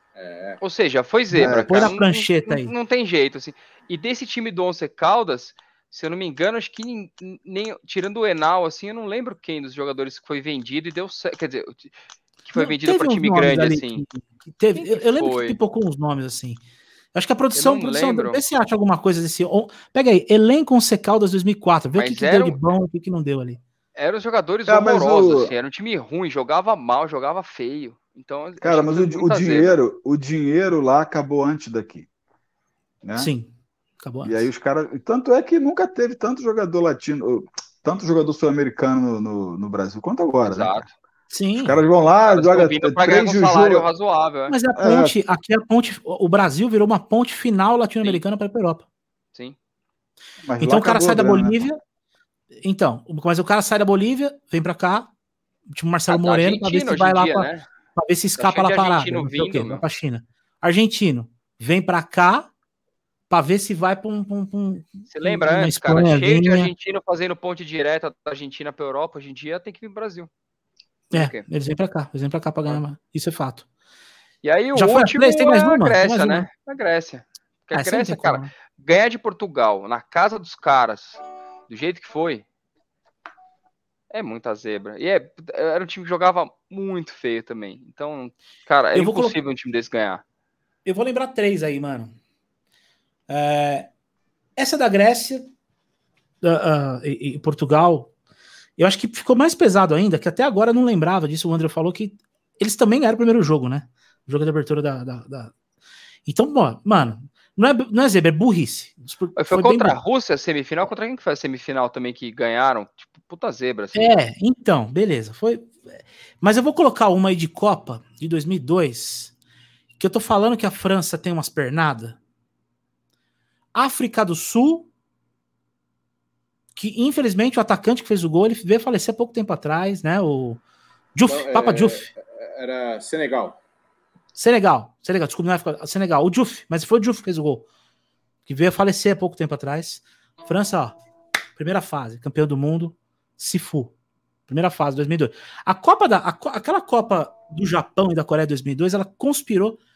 Ou seja, foi zebra, É, põe cara. na Não- prancheta não, aí. Não, tem jeito, assim. E desse time do Once Caldas, se eu não me engano, acho que nem, nem- tirando o Enal, assim, eu não lembro quem dos jogadores que foi vendido e deu certo. Quer dizer, que foi Não, vendido para time grande, ali assim. que- que teve. Eu, eu lembro foi? que pipocou uns nomes assim. Acho que a produção, produção lembro. vê se acha alguma coisa desse. Pega aí, elenco um Caldas 2004. Vê o Mas que, que era deu de bom e o que, que não deu ali. Eram os jogadores Ah, mas horrorosos, o- assim. Era um time ruim, jogava mal, jogava feio. Então, Cara, que mas o, o zebra. dinheiro, o dinheiro lá acabou antes daqui. Né? Sim. Acabou. E aí os caras. Tanto é que nunca teve tanto jogador latino, tanto jogador sul-americano no, no, no Brasil quanto agora. né? Exato. Sim. Os caras vão lá, pra ganhar três um salário razoável, é. Mas a ponte, aqui a ponte, o Brasil virou uma ponte final latino-americana para a Europa. Sim. Mas Então o cara sai da grana, né? Bolívia. Então, mas o cara sai da Bolívia, vem pra cá, tipo Marcelo Ah, tá Moreno, pra ver argentino se vai lá dia, pra, né? pra ver se escapa lá Não sei o quê, vindo, vai pra China. Argentino, vem pra cá pra ver se vai pra um. um- um- Você lembra antes, cara? Cheio de argentino fazendo ponte direta da Argentina pra Europa. Hoje em dia tem que vir pro Brasil. É, eles vêm pra cá, eles vêm pra cá pra ganhar. mais. Isso é fato. E aí o Já foi a último três? Tem mais é uma? a Grécia, mais né? A Grécia. Porque Ah, a não Grécia, cara, como, ganhar de Portugal na casa dos caras, do jeito que foi, é muita zebra. E é, era um time que jogava muito feio também. Então, cara, é Eu impossível um time desse ganhar. Eu vou lembrar três aí, mano. É, essa da Grécia ah, ah, e, e Portugal, eu acho que ficou mais pesado ainda, que até agora eu não lembrava disso. O André falou que eles também ganharam o primeiro jogo, né? O jogo de abertura da. da- da- Então, ó, mano, não é, não é zebra, é burrice. Foi, Foi contra a bom. Rússia, semifinal. Contra quem que foi a semifinal também que ganharam? Tipo, puta zebra, assim. É, então, beleza. Foi. Mas eu vou colocar uma aí de Copa de 2002, que eu tô falando que a França tem umas pernadas. África do Sul, que infelizmente o atacante que fez o gol, ele veio falecer há pouco tempo atrás, né? O Diouf, Não, é- Papa Diouf. Era Senegal. Senegal, Senegal, desculpa, não é África, Senegal, o Diouf, mas foi o Diouf que fez o gol. Que veio a falecer há pouco tempo atrás. França, ó, primeira fase, campeão do mundo, Sifu. Primeira fase, 2002. A Copa da a aquela Copa do Japão e da Coreia de 2002, ela conspirou